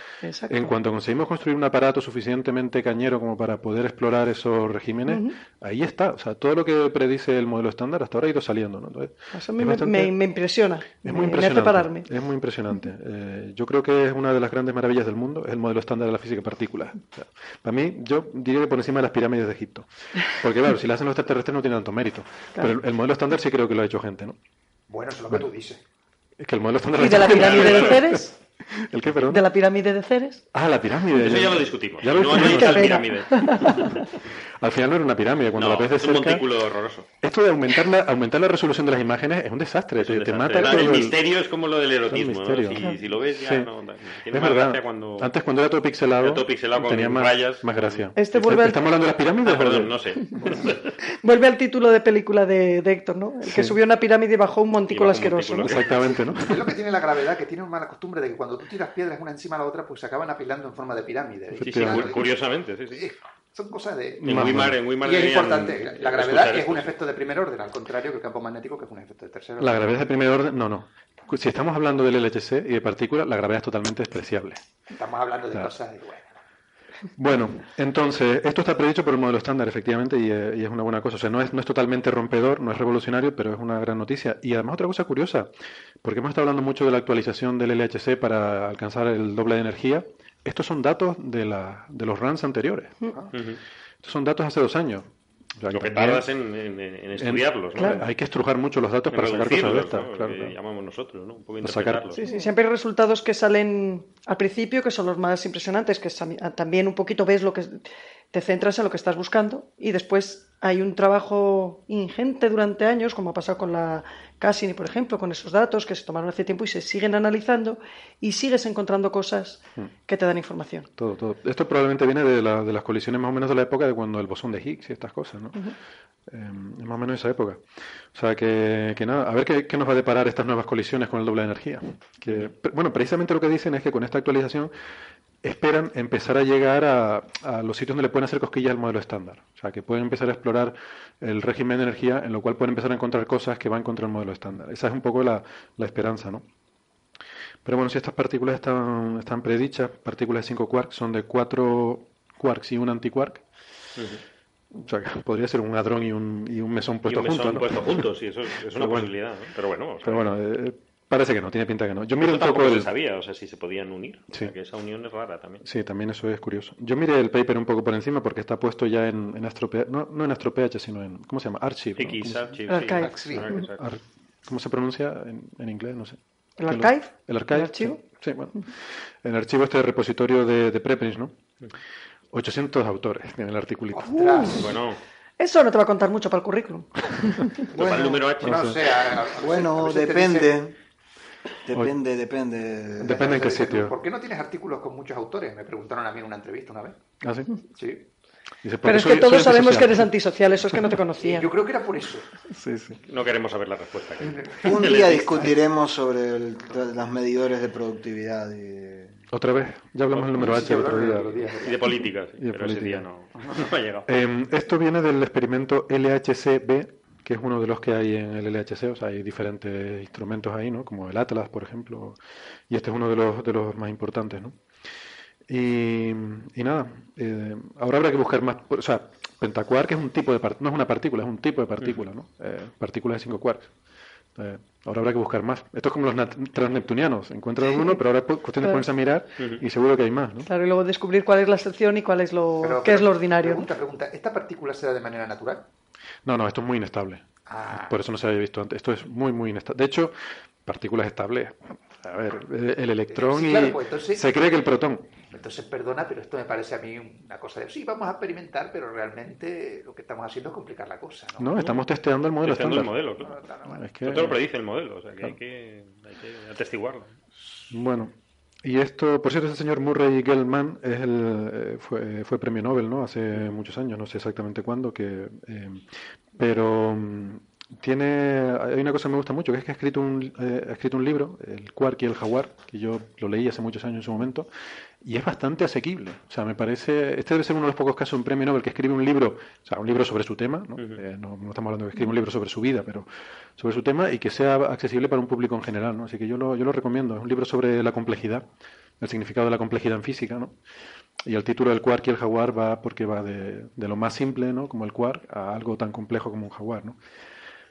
Exacto. en cuanto conseguimos construir un aparato suficientemente cañero como para poder explorar esos regímenes, ahí está. O sea, todo lo que predice el modelo estándar hasta ahora ha ido saliendo. ¿no? Entonces, Eso a mí es me, bastante- me- me impresiona. es muy me impresionante. hace pararme. Es muy impresionante. Eh, yo creo que es una de las grandes maravillas del mundo, es el modelo estándar de la física de partículas. O sea, para mí, yo diría que por encima de las pirámides de Egipto. Porque claro, si lo hacen los extraterrestres no tiene tanto mérito. Pero el, el modelo estándar sí creo que lo ha hecho gente, ¿no? Bueno, eso es lo que tú dices. Es que el modelo estándar... ¿Y de la pirámide de Ceres? ¿El qué, perdón? ¿De la pirámide de Ceres? Ah, la pirámide. Eso ya lo discutimos. Ya lo no, no hay discutimos. tal Qué pena. pirámide. Al final no era una pirámide. Cuando No, la ves de es un cerca... montículo horroroso. Esto de aumentar la, aumentar la resolución de las imágenes es un desastre. Es un te, te desastre. mata La- el el- misterio es como lo del erotismo. ¿no? misterio. Si, si lo ves ya Sí. no. Tiene Es más verdad. gracia cuando. Antes cuando era todo pixelado, Era todo pixelado con tenía más, rayas. más gracia. Este vuelve al- ¿Estamos hablando de las pirámides? Ah, perdón, no sé. Vuelve al título de película de, de Héctor, ¿no? El que Sí. subió una pirámide y bajó un montículo un asqueroso. Exactamente, ¿no? Es lo que tiene la gravedad, que tiene una mala costumbre de que cuando tú tiras piedras una encima de la otra, pues se acaban apilando en forma de pirámide. Sí, sí, curiosamente, sí, sí. Son cosas de... En Weimar, en Weimar Y es importante, la- la gravedad es un efecto de primer orden, al contrario que el campo magnético, que es un efecto de tercer orden. La gravedad de primer orden, no, no. Si estamos hablando del LHC y de partículas, la gravedad es totalmente despreciable. Estamos hablando de Claro. cosas de... Bueno, Bueno, entonces, esto está predicho por el modelo estándar, efectivamente, y, eh, y es una buena cosa. O sea, no es, no es totalmente rompedor, no es revolucionario, pero es una gran noticia. Y además otra cosa curiosa, porque hemos estado hablando mucho de la actualización del LHC para alcanzar el doble de energía. Estos son datos de, la, de los runs anteriores. Ujú. Estos son datos hace dos años. O sea, Lo que también tardas en, en- en estudiarlos, ¿no? Hay que estrujar mucho los datos En para sacar cosas de estas. ¿no? claro, llamamos nosotros, ¿no? Un poco Para sacar- interpretarlos. Sí, sí, siempre hay resultados que salen al principio, que son los más impresionantes, que también un poquito ves lo que te centras en lo que estás buscando y después hay un trabajo ingente durante años, como ha pasado con la Cassini, por ejemplo, con esos datos que se tomaron hace tiempo y se siguen analizando y sigues encontrando cosas que te dan información. Todo, todo. Esto probablemente viene de, la- de las colisiones más o menos de la época de cuando el bosón de Higgs y estas cosas, ¿no? Eh, es más o menos esa época. O sea que, que nada, a ver qué, qué nos va a deparar estas nuevas colisiones con el doble de energía. Que, bueno, precisamente lo que dicen es que con esta actualización esperan empezar a llegar a, a los sitios donde le pueden hacer cosquillas al modelo estándar. O sea, que pueden empezar a explorar el régimen de energía en lo cual pueden empezar a encontrar cosas que van contra el modelo estándar. Esa es un poco la, la esperanza, ¿no? Pero bueno, si estas partículas están, están predichas, partículas de 5 quarks son de 4 quarks y un antiquark. O sea, que podría ser un hadrón y un, y un mesón puesto un mesón juntos, ¿no? puesto juntos, sí, eso es, es una bueno. posibilidad, ¿no? Pero bueno, o sea, Pero bueno, eh, parece que no, tiene pinta que no. Yo miré esto un poco tampoco se el... sabía, o sea, si se podían unir. O sea, Sí. que esa unión es rara también. Sí, también eso es curioso. Yo miré el paper un poco por encima porque está puesto ya en, en AstroPH, no, no en AstroPH, sino en, ¿cómo se llama? Archive. ¿no? X, ¿Cómo, se, Archive, Archive. sí. Ah, exacto. Ar- ¿cómo se pronuncia en, en inglés? No sé. ¿El archive? El archive. ¿El archivo? Sí, sí, bueno. El archivo este repositorio de, de preprints, ¿no? 800 autores tiene el articulito. ostras, Bueno, Eso no te va a contar mucho para el currículum. Bueno, el número H. No sé, a- a- a Bueno, depende. Depende, depende. Depende en qué sitio. ¿Por qué no tienes artículos con muchos autores? Me preguntaron a mí en una entrevista una vez. ¿Ah, sí? Sí. Dice, Pero es soy- que todos soy sabemos que eres antisocial, eso es que no te conocía. yo creo que era por eso. Sí, sí. No queremos saber la respuesta. Un día discutiremos sobre el- los medidores de productividad. Y... Otra vez, ya hablamos del número Sí, H el otro día. otro día. Y de política, sí, Y de pero ese política. día no, no ha llegado. Eh, esto viene del experimento LHC-B, que es uno de los que hay en el LHC, o sea, hay diferentes instrumentos ahí, ¿no? Como el Atlas, por ejemplo, y este es uno de los, de los más importantes, ¿no? Y, y nada, eh, ahora habrá que buscar más, o sea, pentaquark es un tipo de partícula, no es una partícula, es un tipo de partícula, ¿no? Eh, partículas de 5 quarks. Eh, ahora habrá que buscar más. Esto es como los transneptunianos, encuentran alguno, pero ahora es cuestión de Claro. ponerse a mirar y seguro que hay más, ¿no? Claro, y luego descubrir cuál es la excepción y cuál es lo, Pero- qué es lo ordinario. Pregunta, pregunta. ¿Esta partícula se da de manera natural? No, no, esto es muy inestable. Ah. Por eso no se había visto antes. Esto es muy, muy inestable. De hecho, partículas estables. A ver, el- el electrón Sí, y... claro, pues entonces- Se cree que el protón. Entonces, perdona, pero esto me parece a mí una cosa de sí, vamos a experimentar, pero realmente lo que estamos haciendo es complicar la cosa. ¿no? No, estamos testeando el modelo Testeando el modelo, claro. Claro, bueno. Es que- No te lo predice el modelo, o sea que hay que, hay que atestiguarlo. Bueno, y esto, por cierto, ese señor Murray Gell-Mann es el, eh, fue, fue premio Nobel, ¿no? Hace muchos años, no sé exactamente cuándo, que, eh, pero mm, tiene, hay una cosa que me gusta mucho, que es que ha escrito un, eh, ha escrito un libro, El Quark y el Jaguar, que yo lo leí hace muchos años en su momento, y es bastante asequible. O sea, me parece, este debe ser uno de los pocos casos en premio Nobel que escribe un libro, o sea, un libro sobre su tema, ¿no? Eh, no, no estamos hablando de que escribe un libro sobre su vida, pero sobre su tema y que sea accesible para un público en general, ¿no? Así que yo lo, yo lo recomiendo. Es un libro sobre la complejidad, el significado de la complejidad en física, ¿no? Y el título del quark y el jaguar va porque va de, de lo más simple, ¿no? Como el quark, a algo tan complejo como un jaguar, ¿no?